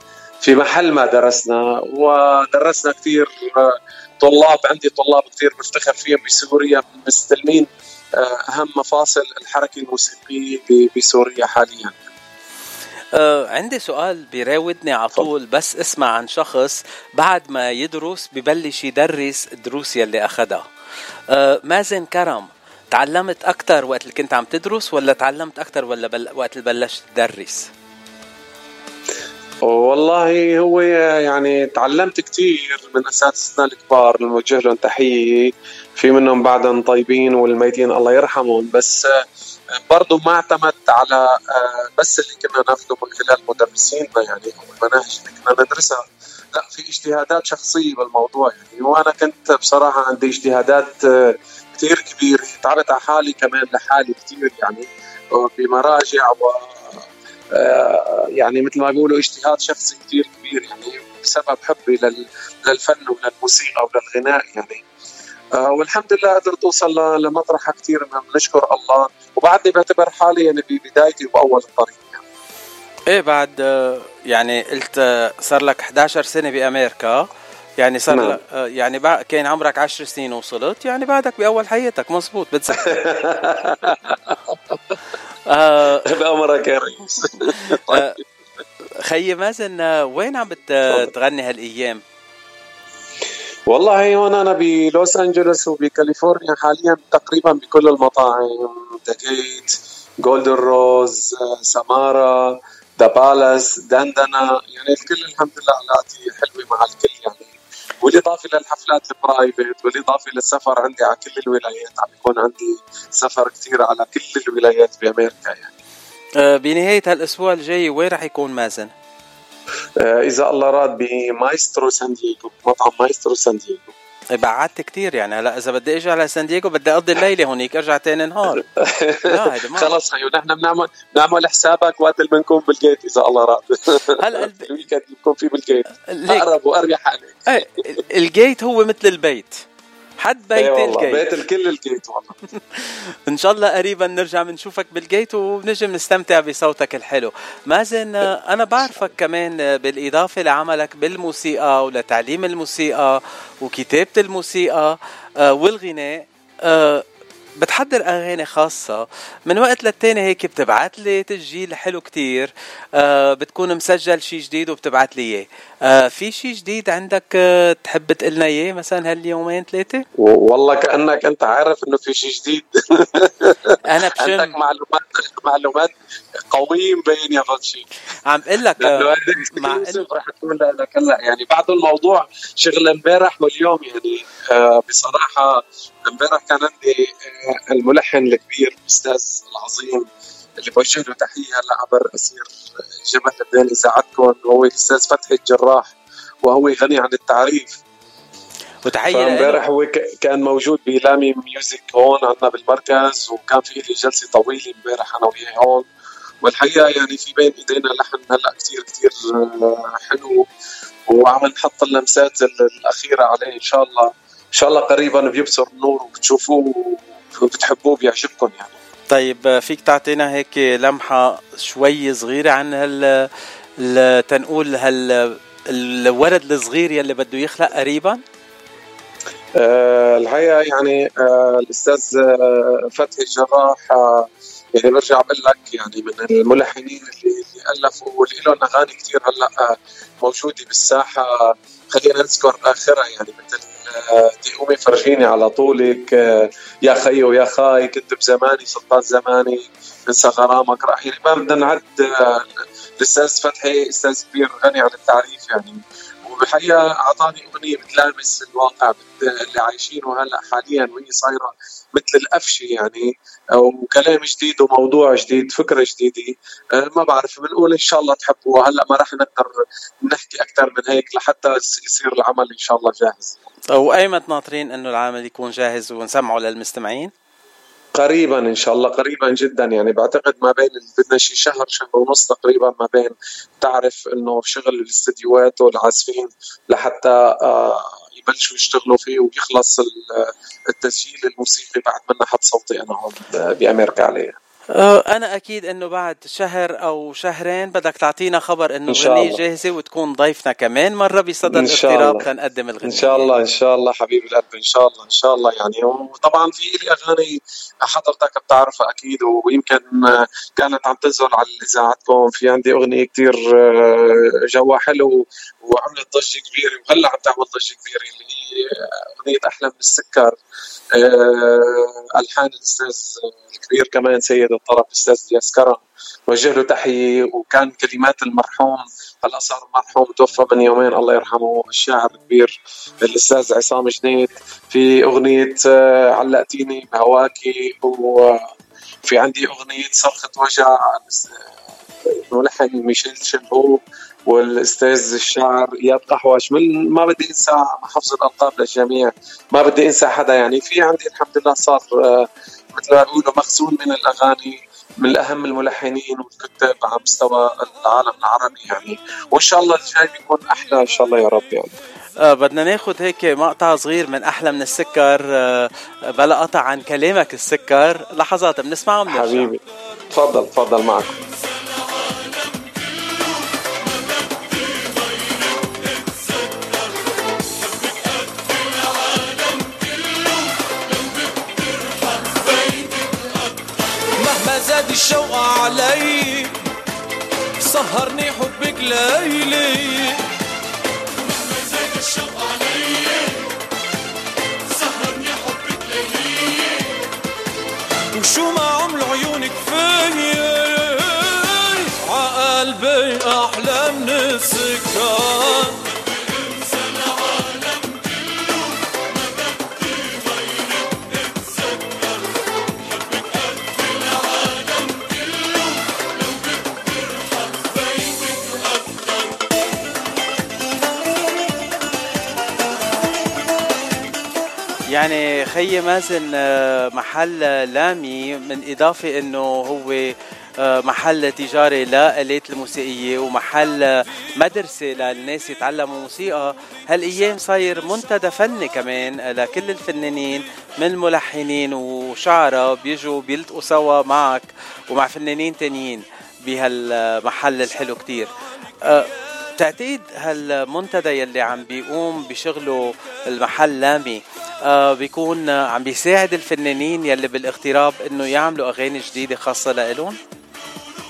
في محل ما درسنا ودرسنا كثير طلاب عندي طلاب كثير بفتخر فيهم بسوريا مستلمين آه، أهم مفاصل الحركة الموسيقية بسوريا حاليا. أه عندي سؤال بيراودني على طول بس اسمع عن شخص بعد ما يدرس ببلش يدرس الدروس يلي أخذها. أه مازن كرم تعلمت أكثر وقت اللي كنت عم تدرس ولا تعلمت أكثر ولا بل... وقت اللي بلشت تدرس؟ والله هو يعني تعلمت كثير من أساتذتنا الكبار نوجه لهم تحية في منهم بعدهم طيبين والميتين الله يرحمهم بس برضه ما اعتمدت على بس اللي كنا ناخذه من خلال مدرسينا يعني أو المناهج اللي كنا ندرسها. لا في اجتهادات شخصية بالموضوع يعني وأنا كنت بصراحة عندي اجتهادات كثير كبيره تعبت على حالي كمان لحالي كثير يعني بمراجع و آه، يعني مثل ما بيقولوا اجتهاد شخصي كثير كبير يعني بسبب حبي للفن وللموسيقى وللغناء يعني. آه، والحمد لله قدرت أوصل لمطرح كثير بنشكر الله. وبعدني بعتبر حالي يعني ببدايتي واول الطريق يعني. إيه بعد آه، يعني قلت صار لك 11 سنة بأمريكا. يعني صار نعم. يعني بقى كان عمرك 10 سنين وصلت يعني بعدك بأول حياتك مزبوط بتذكر آه بأمرك يا رئيس طيب. خيي مازن وين عم بتغني هالأيام؟ والله هون أنا بلوس أنجلوس وبكاليفورنيا حاليا تقريبا بكل المطاعم ذا جيت جولدن روز سمارا ذا بالاس دندنا يعني الكل الحمد لله علاقاتي حلوة مع الكل يعني بالاضافه للحفلات البرايفت بالاضافه للسفر عندي على كل الولايات عم يكون عندي سفر كثير على كل الولايات بأمريكا يعني أه بنهاية هالأسبوع الجاي وين رح يكون مازن؟ أه إذا الله راد بمايسترو سان دييغو مطعم مايسترو سان دييغو بعدت كثير يعني. هلا إذا بدي إجي على سان دييغو بدي أقضي الليلة هونيك أرجع تاني نهار. لا هيدا ما خلص خيو نحن بنعمل بنعمل حسابك وقت اللي بنكون بالجيت إذا الله راد. هلا الويكند بنكون في بالجيت. أقرب وأريح عليك إيه، الجيت هو مثل البيت. حد بيت أيوة الجيت. بيت الكل الجيت والله. إن شاء الله قريبا نرجع بنشوفك بالجيت ونجي نستمتع بصوتك الحلو. مازن أنا بعرفك كمان بالإضافة لعملك بالموسيقى ولتعليم الموسيقى وكتابة الموسيقى آه، والغناء آه، بتحضر أغاني خاصة. من وقت للتاني هيك بتبعت لي تسجيل حلو كتير. آه بتكون مسجل شيء جديد وبتبعت لي إياه. آه في شيء جديد عندك آه تحب تقلنا إياه مثلا هاليومين ثلاثة؟ والله كأنك أنت عارف إنه في شيء جديد. أنا بشم. عندك معلومات معلومات قوية مبين يا فاتشي عم إقول لك مع رح تقول لك هلأ يعني بعد الموضوع شغل امبارح واليوم يعني آه بصراحة امبارح كان عندي آه الملحن الكبير الأستاذ العظيم اللي بوجه له تحية هلأ عبر أسير جبل لبنان إذاعتكم وهو الاستاذ فتحي الجراح وهو غني عن التعريف. وتحيه امبارح هو كان موجود بلامي ميوزك هون عندنا بالمركز وكان في لي جلسة طويلة امبارح أنا وياه هون. والحقيقة يعني في بين إيدينا لحن هلأ كثير كثير آه، حلو وعم نحط اللمسات الأخيرة عليه. إن شاء الله إن شاء الله قريبا بيبصر النور وبتشوفوه وبتحبوه بيعجبكم يعني. طيب فيك تعطينا هيك لمحة شوي صغيرة عن هال تنقول هال الولد الصغير يلي بده يخلق قريبا؟ أه الحقيقة يعني أه الأستاذ آه، فتحي الجراح يعني برجع بقول لك يعني من الملحنين اللي, اللي ألفوا واللي لهم أغاني كثير هلأ آه، موجودة بالساحة. خلينا نذكر آخرها يعني مثل تقومي آه، فرجيني على طولك آه، يا خي ويا خاي كنت بزماني سلطان زماني انسى غرامك راح يعني ما بدنا نعد الأستاذ فتحي أستاذ كبير غني عن التعريف يعني. وبالحقيقه أعطاني أغنية بتلامس الواقع اللي عايشينه هلأ حاليا وهي صايرة مثل القفشة يعني وكلام جديد وموضوع جديد فكرة جديدة. أه، ما بعرف بنقول إن شاء الله تحبوها. هلأ ما راح نقدر نحكي أكثر من هيك لحتى يصير العمل إن شاء الله جاهز. وايمت ناطرين إنه العمل يكون جاهز ونسمعه للمستمعين؟ قريبا إن شاء الله قريبا جدا. يعني بعتقد ما بين بدنا شي شهر شهر ونص تقريبا ما بين تعرف إنه شغل الاستديوهات والعازفين لحتى آه يبلشوا يشتغلوا فيه ويخلص التسجيل الموسيقي بعد ما نحط صوتي أنا هون بأمريكا عليه. أنا أكيد إنه بعد شهر أو شهرين بدك تعطينا خبر إنه الغنية جاهزة وتكون ضيفنا كمان مرة بصدد الاضطراب تنقدم الغنية. إن شاء الله إن شاء الله حبيب القلب إن شاء الله إن شاء الله يعني. وطبعا في لي أغاني حضرتك بتعرفها أكيد ويمكن كانت عم تنزل على إذاعتكم. في عندي أغنية كثير أه، جوا حلو وعملت ضجة كبيرة وهلأ عم تعمل ضجة كبيرة اللي هي أغنية أحلى من السكر. أه، ألحان الأستاذ الكبير كمان سيد الطرب الاستاذ دياس كرم. وجه له تحية وكان كلمات المرحوم هلا صار مرحوم توفى من يومين الله يرحمه الشاعر الكبير الأستاذ عصام جنيد. في أغنية آه، علقتيني بهواكي وفي عندي أغنية صرخة وجع الملحن ميشيل شلهو والأستاذ الشاعر إياد قحوش من ما بدي أنسى حفظ الألقاب للجميع. ما بدي أنسى حدا. يعني في عندي الحمد لله صار آه، مثل ما بيقولوا مخزون من الأغاني من اهم الملحنين والكتاب على مستوى العالم العربي يعني. وإن شاء الله الجاي بيكون أحلى إن شاء الله يا رب يعني. آه بدنا ناخذ هيك مقطع صغير من أحلى من السكر. آه بلا قطع عن كلامك السكر. لحظات بنسمعه حبيبي. تفضل تفضل معكم زاد الشوق سهرني حبك ليلي. ما عملوا عيونك فيا عقلبي أحلى من السكان يعني خي مازن آه، محل لامي من إضافة أنه هو آه، محل تجاري لآلات الموسيقية ومحل مدرسة للناس يتعلموا موسيقى. هالأيام صاير منتدى فني كمان لكل الفنانين من ملحنين وشعراء بيجوا بيلتقوا سوا معك ومع فنانين تانيين بهالمحل الحلو كتير. تعتقد هالمنتدى يلي عم بيقوم بشغله المحل لامي آه بيكون عم بيساعد الفنانين يلي بالاغتراب إنه يعملوا أغاني جديدة خاصة لإلهم؟